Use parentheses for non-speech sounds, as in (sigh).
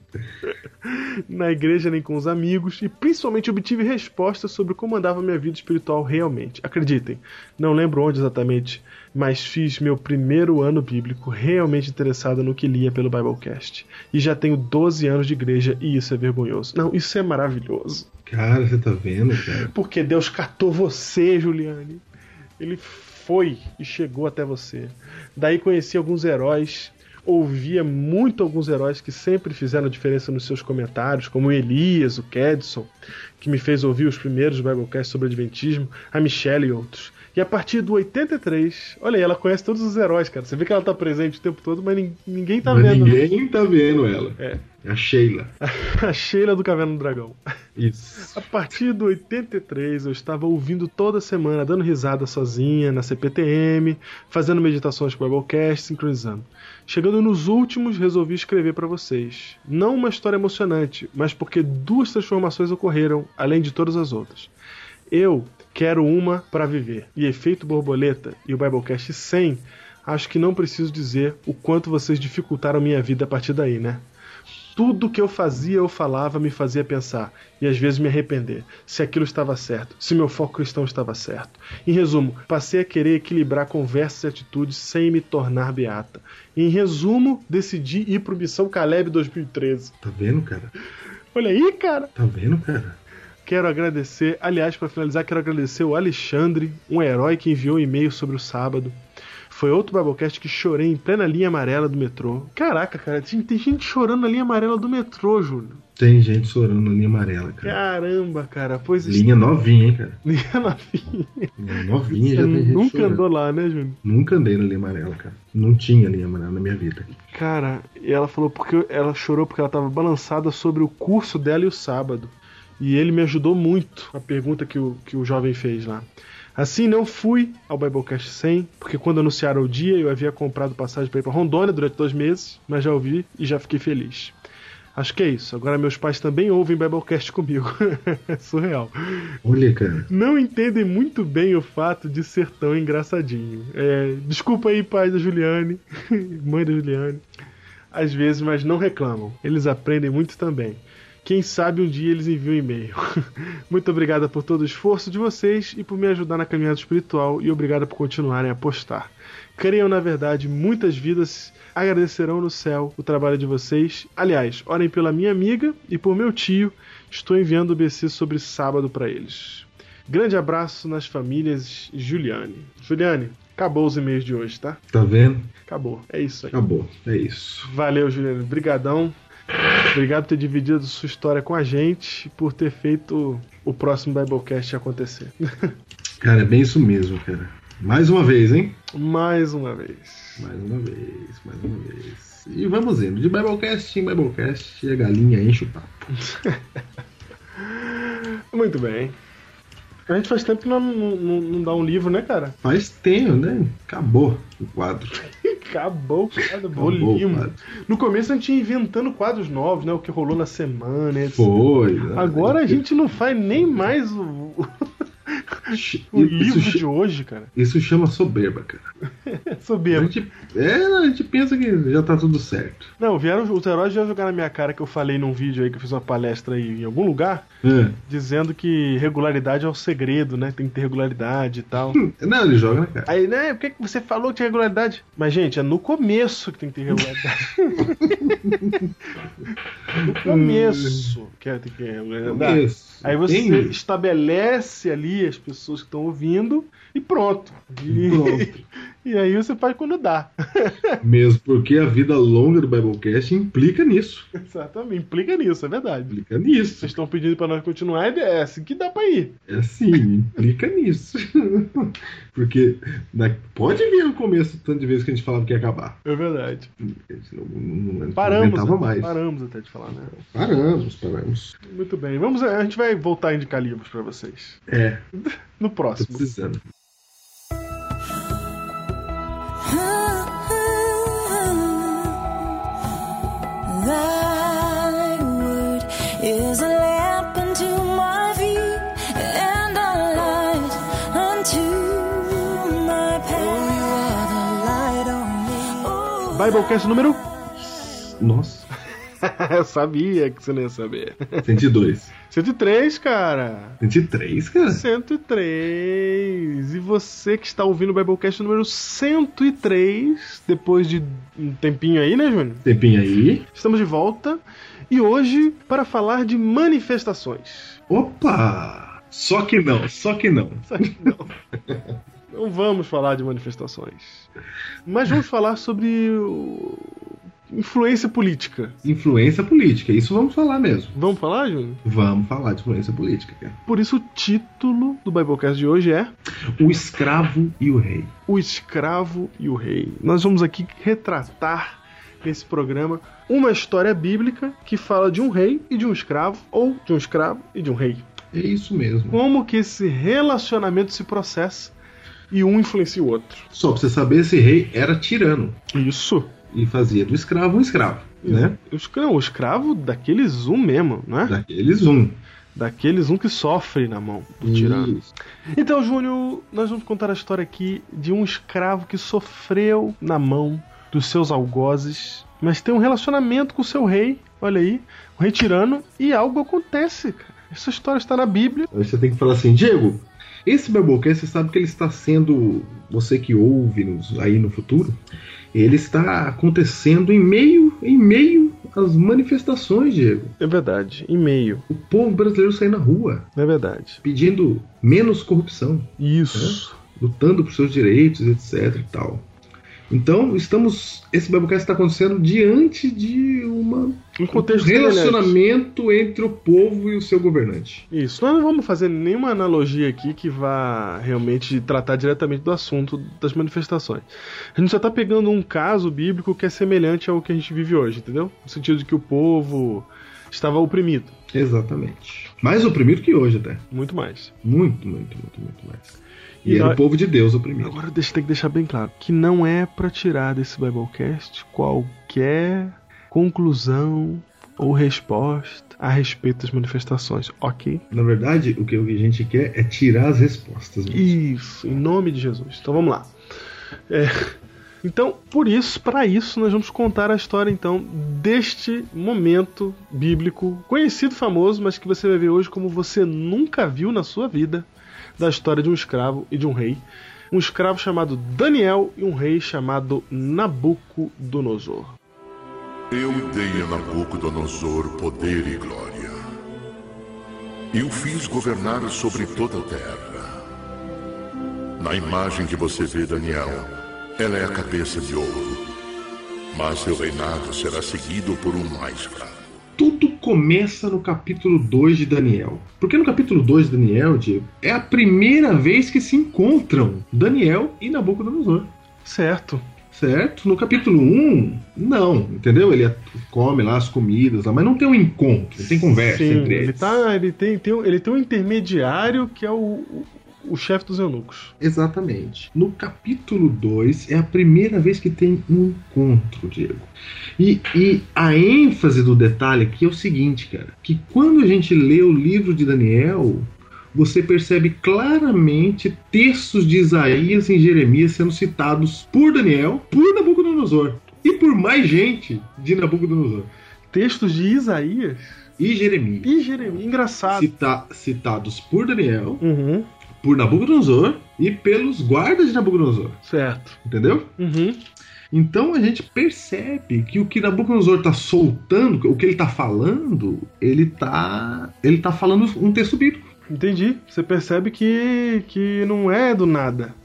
Na igreja nem com os amigos e principalmente obtive respostas sobre como andava minha vida espiritual realmente. Acreditem, não lembro onde exatamente, mas fiz meu primeiro ano bíblico realmente interessado no que lia pelo Biblecast. E já tenho 12 anos de igreja e isso é vergonhoso. Não, isso é maravilhoso. Cara, você tá vendo, cara? Porque Deus catou você, Juliane. Ele foi e chegou até você. Daí conheci alguns heróis, ouvia muito alguns heróis que sempre fizeram diferença nos seus comentários, como o Elias, o Kedson, que me fez ouvir os primeiros Biblecasts sobre Adventismo, a Michelle e outros. E a partir do 83, olha aí, ela conhece todos os heróis, cara. Você vê que ela tá presente o tempo todo, mas nin- ninguém tá Mas vendo. né? ninguém tá vendo ela. É. A Sheila. (laughs) A Sheila do Caverna do Dragão. Isso. A partir do 83, eu estava ouvindo toda semana, dando risada sozinha na CPTM, fazendo meditações com o Biblecast, sincronizando. Chegando nos últimos, resolvi escrever para vocês. Não uma história emocionante, mas porque duas transformações ocorreram, além de todas as outras. Eu quero uma para viver. E efeito borboleta e o Biblecast 100, acho que não preciso dizer o quanto vocês dificultaram minha vida a partir daí, né? Tudo que eu fazia ou falava me fazia pensar e às vezes me arrepender se aquilo estava certo, se meu foco cristão estava certo. Em resumo, passei a querer equilibrar conversas e atitudes sem me tornar beata. Em resumo, decidi ir pro Missão Caleb 2013. Tá vendo, cara? Olha aí, cara! Tá vendo, cara? Quero agradecer, aliás, para finalizar, quero agradecer o Alexandre, um herói que enviou um e-mail sobre o sábado. Foi outro Biblecast que chorei em plena linha amarela do metrô. Caraca, cara, tem, tem gente chorando na linha amarela do metrô, Júlio. Tem gente chorando na linha amarela, cara. Caramba, cara, pois Linha novinha, hein, cara. (laughs) Linha novinha. Linha novinha já Você tem gente nunca chorando. andou lá, né, Júlio? Nunca andei na linha amarela, cara. Não tinha linha amarela na minha vida. Cara, e ela falou porque ela chorou porque ela tava balançada sobre o curso dela e o sábado. E ele me ajudou muito, a pergunta que o, que o jovem fez lá. Assim, não fui ao Biblecast 100, porque quando anunciaram o dia, eu havia comprado passagem para ir para Rondônia durante dois meses, mas já ouvi e já fiquei feliz. Acho que é isso. Agora meus pais também ouvem Biblecast comigo. (laughs) é surreal. Olha, cara. Não entendem muito bem o fato de ser tão engraçadinho. É, desculpa aí, pai da Juliane, (laughs) mãe da Juliane. Às vezes, mas não reclamam. Eles aprendem muito também. Quem sabe um dia eles enviam um e-mail. (laughs) muito obrigada por todo o esforço de vocês e por me ajudar na caminhada espiritual e obrigada por continuarem a postar. Creiam, na verdade, muitas vidas agradecerão no céu o trabalho de vocês. Aliás, orem pela minha amiga e por meu tio. Estou enviando o BC sobre sábado para eles. Grande abraço nas famílias Juliane. Juliane, acabou os e-mails de hoje, tá? Tá vendo? Acabou. É isso aí. Acabou. É isso. Valeu, Juliane. Brigadão. Obrigado por ter dividido sua história com a gente, por ter feito o próximo Biblecast acontecer. Cara, é bem isso mesmo, cara. Mais uma vez, hein? Mais uma vez. Mais uma vez, mais uma vez. E vamos indo. De Biblecast em Biblecast, a galinha enche o papo. Muito bem. A gente faz tempo que não, não, não- não dá um livro, né, cara? Faz tempo, né? Acabou o quadro. Acabou o quadro, Acabou o bolinho. quadro. No começo a gente ia inventando quadros novos, né? O que rolou na semana, etc. Foi. né? Agora a gente não faz nem mais o, o isso, livro isso, de hoje, cara. isso chama soberba, cara. É A soberbo. gente, é, a gente pensa que já tá tudo certo. Não, vieram os heróis já jogar na minha cara que eu falei num vídeo aí que eu fiz uma palestra aí em algum lugar, É. dizendo que regularidade é o segredo, né? Tem que ter regularidade e tal. Não, ele joga na cara. (laughs) Aí, né, por que que você falou que tinha regularidade? Mas, gente, é no começo que tem que ter (laughs) regularidade. no começo que é- tem que ter regularidade. Isso. Aí você Tem- estabelece ali as pessoas que estão ouvindo e pronto. E, Pronto. (laughs) e aí você faz quando dá. (laughs) Mesmo porque a vida longa do Biblecast implica nisso. Exatamente. Implica nisso, é verdade. Implica nisso. Vocês estão pedindo pra nós continuar, é assim que dá pra ir. É sim, implica nisso. (laughs) Porque na- pode vir no começo, tanto de vezes que a gente falava que ia acabar. É verdade. A gente não, não, não Paramos, aguentava né? mais. paramos até de falar, né? Paramos, paramos. Muito bem. Vamos, eh, a gente vai voltar a indicar livros pra vocês É, no tô (laughs) próximo. precisando. Thy word is a lamp unto my feet and a light unto my path. Oh, you are the light on me. Oh, Biblecast número. um. Nossa, (laughs) Eu sabia que você não ia (laughs) saber. 102. 103, cara. 103, cara? 103. E você que está ouvindo o Biblecast número 103, depois de um tempinho aí, né, Júnior? Tempinho aí. Estamos de volta e hoje para falar de manifestações. Opa! Só que não, só que não. Só que (laughs) Não. Não vamos falar de manifestações. Mas vamos falar sobre o- influência política. Influência política, isso vamos falar mesmo. Vamos falar, Júnior? Vamos falar de influência política, cara. Por isso o título do Biblecast de hoje é O escravo e o rei. O Escravo e o Rei. Nós vamos aqui retratar nesse programa uma história bíblica que fala de um rei e de um escravo, ou de um escravo e de um rei. É isso mesmo. Como que esse relacionamento se processa e um influencia o outro. Só pra você saber, esse rei era tirano Isso. e fazia do escravo um escravo, né? O escravo, o escravo daqueles um mesmo, né? Daqueles um. Daqueles um que sofre na mão do tirano. Isso. Então, Júnior, nós vamos contar a história aqui de um escravo que sofreu na mão dos seus algozes, mas tem um relacionamento com o seu rei, olha aí, o rei tirano, e algo acontece. cara. Essa história está na Bíblia. Aí você tem que falar assim, Diego, esse Biblecast, você sabe que ele está sendo, você que ouve nos- aí no futuro, ele está acontecendo em meio, em meio às manifestações, Diego. É verdade, e meio, O povo brasileiro sai na rua é verdade. pedindo menos corrupção, Isso. lutando por seus direitos, etc e tal. Então, estamos. Esse Biblecast está acontecendo diante de uma, Um contexto um relacionamento entre o povo e o seu governante. Isso, nós não vamos fazer nenhuma analogia aqui que vá realmente tratar diretamente do assunto das manifestações. A gente só tá pegando um caso bíblico que é semelhante ao que a gente vive hoje, entendeu? No sentido de que o povo estava oprimido, Exatamente. Mais oprimido que hoje, até. muito mais. Muito, muito, muito, muito mais. E, E era nós- o povo de Deus oprimido. Agora deixa, tem que deixar bem claro que não é para tirar desse Biblecast qualquer conclusão ou resposta a respeito das manifestações, ok? Na verdade, o que o que a gente quer é tirar as respostas. né? mesmo. Isso, em nome de Jesus. Então vamos lá. É, Então, por isso, para isso, nós vamos contar a história então deste momento bíblico conhecido, famoso, mas que você vai ver hoje como você nunca viu na sua vida, da história de um escravo e de um rei. Um escravo chamado Daniel e um rei chamado Nabucodonosor. Eu dei a Nabucodonosor poder e glória. E o fiz governar sobre toda a terra. Na imagem que você vê, Daniel, ela é a cabeça de ouro. Mas seu reinado será seguido por um mais fraco. Tudo começa no capítulo 2 de Daniel. Porque no capítulo 2 de Daniel, Diego, é a primeira vez que se encontram Daniel e Nabucodonosor. Certo. Certo? No capítulo 1, um, não, entendeu? Ele come lá as comidas, lá, mas não tem um encontro, não tem conversa Sim, entre ele, eles. tá, ele, tem, tem um- ele tem um intermediário que é o, o, o chefe dos eunucos. Exatamente. No capítulo 2 é a primeira vez que tem um encontro, Diego. E, e a ênfase do detalhe aqui é o seguinte, cara: que quando a gente lê o livro de Daniel, você percebe claramente textos de Isaías e Jeremias sendo citados por Daniel, por Nabucodonosor e por mais gente de Nabucodonosor Textos de Isaías e Jeremias. E Jeremias, engraçado. Cita- citados por Daniel, Uhum, por Nabucodonosor e pelos guardas de Nabucodonosor, certo. entendeu? Uhum. Então a gente percebe que o que Nabucodonosor tá soltando, o que ele tá falando, ele tá. ele tá falando um texto bíblico. Entendi. Você percebe que, que não é do nada.